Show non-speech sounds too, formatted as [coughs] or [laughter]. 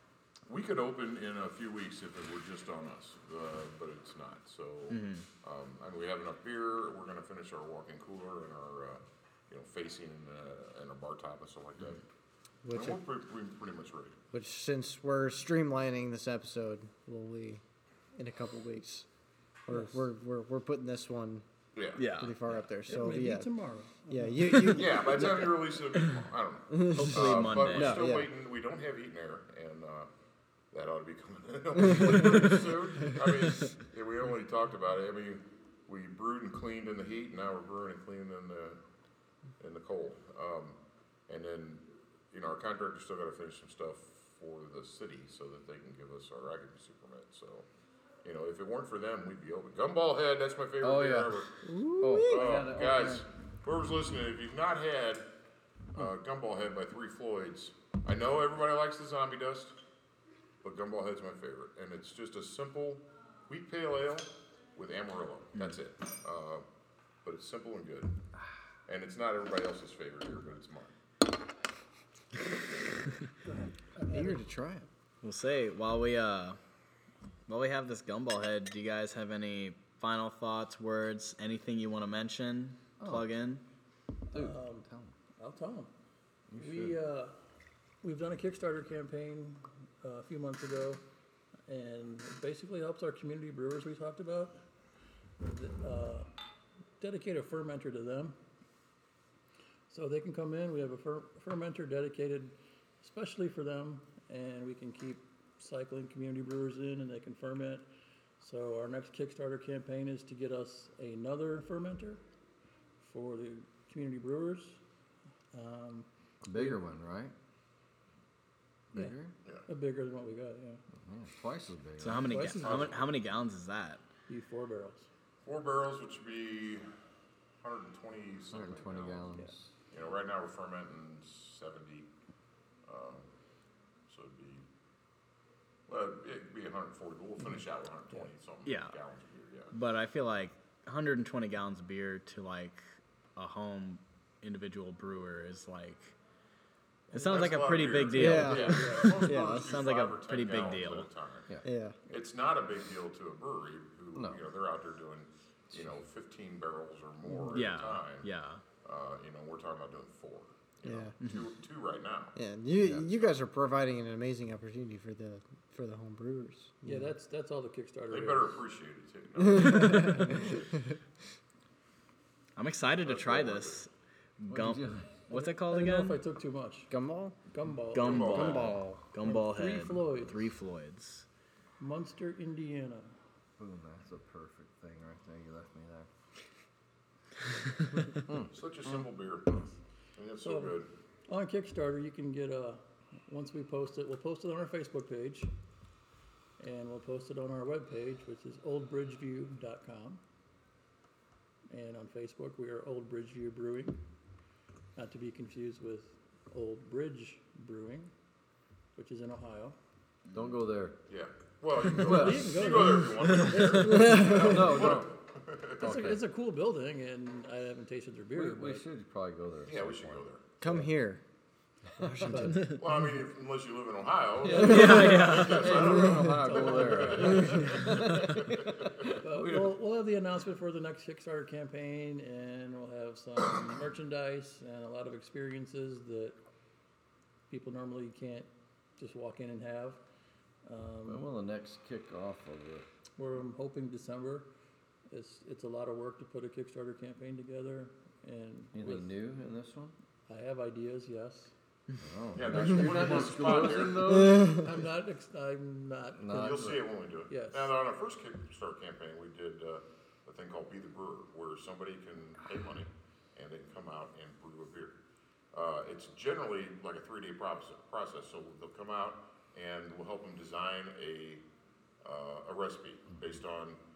we could open in a few weeks if it were just on us, uh, but it's not. So, um, and we have enough beer. We're gonna finish our walk-in cooler and our, uh, you know, facing and, uh, and our bar top and stuff like that. Which, and we're pretty, pretty much ready. which, since we're streamlining this episode, will we, in a couple weeks, we're, we're, we're, we're putting this one Yeah. pretty far up there. So Maybe Oh, yeah, tomorrow. yeah, you, you [laughs] Yeah, by the time you release it, I don't [laughs] know. Hopefully Uh, But Monday. we're No, still yeah. waiting. We don't have heat and air, and uh, that ought to be [laughs] coming in soon. I mean, yeah, we only talked about it. I mean, we brewed and cleaned in the heat, and now we're brewing and cleaning in the in the cold. Um, and then, you know, our contractor's still got to finish some stuff for the city so that they can give us our occupancy permit. So. You know, if it weren't for them, we'd be open. Gumball Head, that's my favorite Oh, beer yeah. ever. Oh, Oh, guys, whoever's listening, if you've not had uh, Gumball Head by Three Floyds, I know everybody likes the zombie dust, but Gumball Head's my favorite. And it's just a simple wheat pale ale with Amarillo. That's it. Uh, but it's simple and good. And it's not everybody else's favorite beer, but it's mine. uh, I'm eager to try it. We'll say while we uh while we have this gumball head, do you guys have any final thoughts, words, anything you want to mention? Oh. Plug in. dude, Um, tell 'em. I'll tell them. we uh, we've done a Kickstarter campaign uh, a few months ago, and it basically helps our community brewers we talked about. Th- Uh, dedicate a fermenter to them, so they can come in. We have a fer- fermenter dedicated especially for them, and we can keep cycling community brewers in, and they can ferment. So our next Kickstarter campaign is to get us another fermenter for the community brewers. Um, Bigger one, right? Bigger? A bigger than what we got, yeah. Yeah, twice as big. So right? how many, Twice ga- as how, many how many gallons is that? Be four barrels. Four barrels, which would be 120 something 120 gallons. gallons. You know, right now we're fermenting 70. Um, so it'd be, well, it'd be 140. But we'll finish out with 120 something Yeah. gallons of beer. Yeah. But I feel like 120 gallons of beer to like a home individual brewer is like. It sounds That's like a lot of pretty beer. big deal. Yeah. yeah. [laughs] Most Yeah, breweries that do sounds like a five or 10 pretty big gallons deal. At a time. Yeah. Yeah. It's not a big deal to a brewery who, No. you know, they're out there doing, you know, 15 barrels or more Yeah. at a time. Yeah. Uh, you know, we're talking about doing four. You Yeah. Know, two, two right now. Yeah, and you you guys are providing an amazing opportunity for the for the home brewers. Yeah, that's that's all the Kickstarter. They is. better appreciate it too. No, I'm excited to Let's try go with this. What Gum- [laughs] did you- What's it I called don't know if I again? took too much. Gumball? Gumball. Gumball. Gumball. Gumball Three head. Floyds. Three Floyds. Munster, Indiana. Boom, that's a perfect thing right there. You left me there. Such a simple beer. And it's so Well, good. On Kickstarter, you can get a. Once we post it, we'll post it on our Facebook page, and we'll post it on our webpage, which is oldbridgeview.com. And on Facebook, we are Old Bridgeview Brewing, not to be confused with Old Bridge Brewing, which is in Ohio. Don't go there. Yeah. Well, you can [laughs] go, Well, you can go there if you want. We [laughs] don't care. no, no. It's, Okay. a, it's a cool building, and I haven't tasted their We, beer, we but should probably go there. at Yeah, some we should point. go there. Come here. Well, I mean, if, unless you live in Ohio. Ohio, go [laughs] there. Uh, we'll, we'll have the announcement for the next Kickstarter campaign, and we'll have some [coughs] merchandise and a lot of experiences that people normally can't just walk in and have. Um, When will the next kick off of it? we're um, hoping December. It's it's a lot of work to put a Kickstarter campaign together, and with- Anything new in this one? I have ideas. [laughs] Yes, Oh. Yeah, there's one on the spot there. [laughs] those? I'm not. Ex- I'm not. No. You'll see it when we do it. Yes. Now, on our first Kickstarter campaign, we did uh, a thing called Be the Brewer, where somebody can pay money and they can come out and brew a beer. Uh, it's generally like a three-day process, process. So they'll come out and we'll help them design a uh, a recipe based on